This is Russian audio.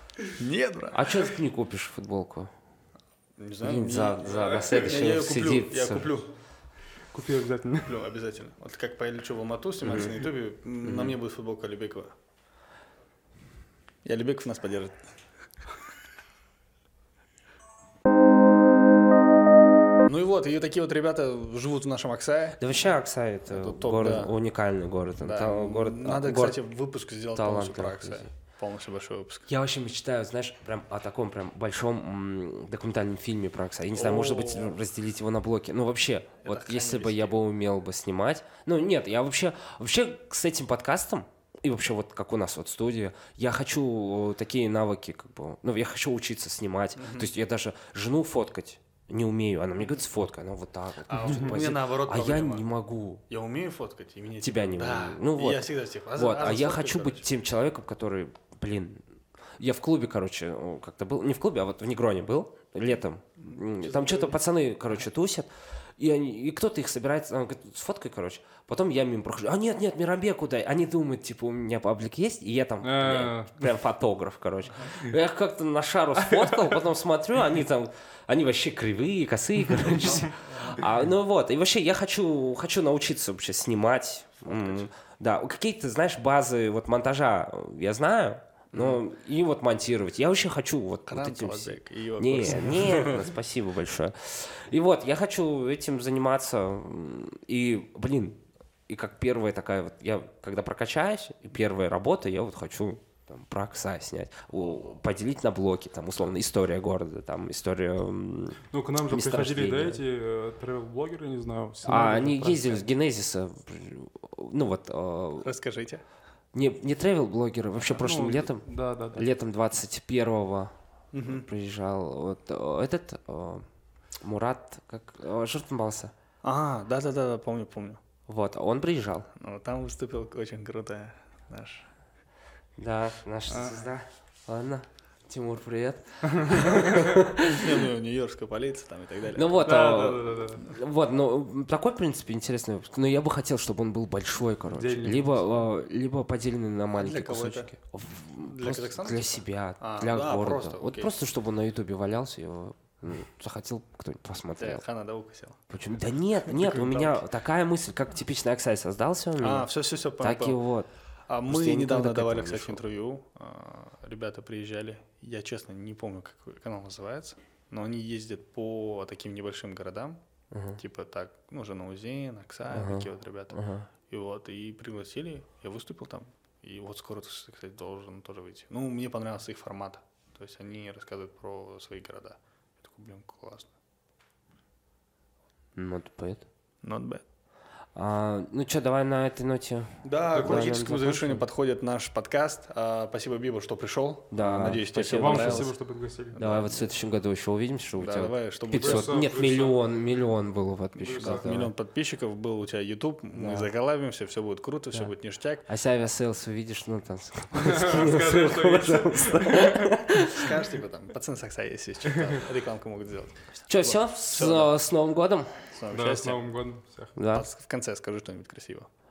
Нет, брат. а что ты не купишь футболку? Не знаю. Блин, не- за, за, на Я- Я следующем её куплю, сидит. я куплю. Купи обязательно. Куплю обязательно. Вот как полечу в Алмату сниматься на Ютубе, м, на мне будет футболка Алибекова. И Алибеков нас поддержит. Ну и вот, и такие вот ребята живут в нашем Аксае. Да вообще Аксай это, Это топ, город, да. уникальный город. он Да, там город, а, Надо, город- кстати, выпуск сделать талантов, полностью про Аксай. друзья. Полностью большой выпуск. Я вообще мечтаю, знаешь, прям о таком прям большом м, документальном фильме про Акса. Я не знаю, может быть, О. разделить его на блоки. Ну, вообще, вот если бы хранилище. я бы умел бы снимать. Ну, нет, я вообще, вообще с этим подкастом, и вообще вот как у нас вот студия, я хочу э, такие навыки, как бы, ну, я хочу учиться снимать. То есть я даже жену фоткать не умею. Она мне говорит, сфоткай, она вот так вот. А ну, у меня позит- наоборот А я проблема. не могу. Я умею фоткать, и меня Тебя типа, не да. умею. Ну И вот. я всегда типа, Вот, а я зафоткай, хочу быть короче. тем человеком, который, блин, я в клубе, короче, ну, как-то был, не в клубе, а вот в Негроне был летом. М, Там что-то пацаны, короче, тусят, и, они, и кто-то их собирает, он говорит, сфоткай, короче. Потом я мимо прохожу, а нет, нет, Мирамбеку дай. Они думают, типа, у меня паблик есть, и я там А. блядь, прям фотограф, короче. Я их как-то на шару сфоткал, потом смотрю, они там, они вообще кривые, косые, короче. А, ну вот, и вообще я хочу, хочу научиться вообще снимать. М, Да, какие-то, знаешь, базы вот монтажа э, я знаю, но и вот монтировать. Я вообще хочу вот, вот Кран этим... всем. Колобек и его Не, курсы. не, спасибо большое. И вот, я хочу этим заниматься. м, И, блин, и как первая такая вот, я когда прокачаюсь, и первая работа, я вот хочу там, про Акса снять, о, поделить на блоки, там, условно, история города, там, история... м, Ну, к нам же Места приходили, да, рождения. эти тревел-блогеры, не знаю. А, снимали они про- ездили с Генезиса, ну вот, э, Расскажите. не, не тревел-блогеры, вообще прошлым Ну, летом, Да, да, да. летом 21-го приезжал вот э, этот э, Мурат, как э, Журтанбалса. А, да-да-да, помню, помню. Вот, он приезжал. Ну, там выступил очень круто наш. Да, наша А. звезда. Ладно. Тимур, привет. Не, ну, нью-йоркская полиция там и так далее. Ну вот, Да, а, да, да, да, да. вот, ну, такой, в принципе, интересный выпуск. Но я бы хотел, чтобы он был большой, короче. Отдельный А либо, а, либо поделенный на маленькие кого это? кусочки. В- Для просто Казахстана, Для типа? себя, А, для да, города. просто, вот окей. просто, чтобы он на ютубе валялся, его м, захотел кто-нибудь посмотрел. Да, Хана Даука сел. Почему? Да нет, нет, у меня такая мысль, как типичный Аксай создался у А, меня. все, все, все, Так и вот. А мы Просто я никогда недавно к давали, этому не кстати, шел. интервью. а, Ребята приезжали. Я, честно, не помню, как канал называется, но они ездят по таким небольшим городам, типа так, ну, Жанаузен, Аксай, такие вот ребята. И вот, и пригласили, я выступил там. И вот скоро, кстати, должен тоже выйти. Ну, мне понравился их формат. То есть они рассказывают про свои города. Я такой, блин, классно. Ну, вот поэт. Not bad. А, ну что, давай на этой ноте. Да, к Тогда, логическому наверное, завершению подходит наш подкаст. А, Спасибо, Биба, что пришел. А, Да, Надеюсь, тебе спасибо. всё Вам понравилось. спасибо, что пригласили. Давай вот в следующем году еще увидимся, что у Да, тебя давай, чтобы 500, Плюсов, нет, плюсов. миллион, миллион было подписчиков. да. миллион подписчиков был у тебя YouTube, мы заколабимся, все будет круто, все будет ништяк. А если авиасейлс увидишь, ну там... с- Расскажи, что есть. Скажешь, типа там, пацан Сакса, если есть что-то, рекламку могут сделать. Че, все? да. С Новым годом? С новым Да, с счастьем. Новым годом всех. Да. Пац, В конце скажи что-нибудь красиво.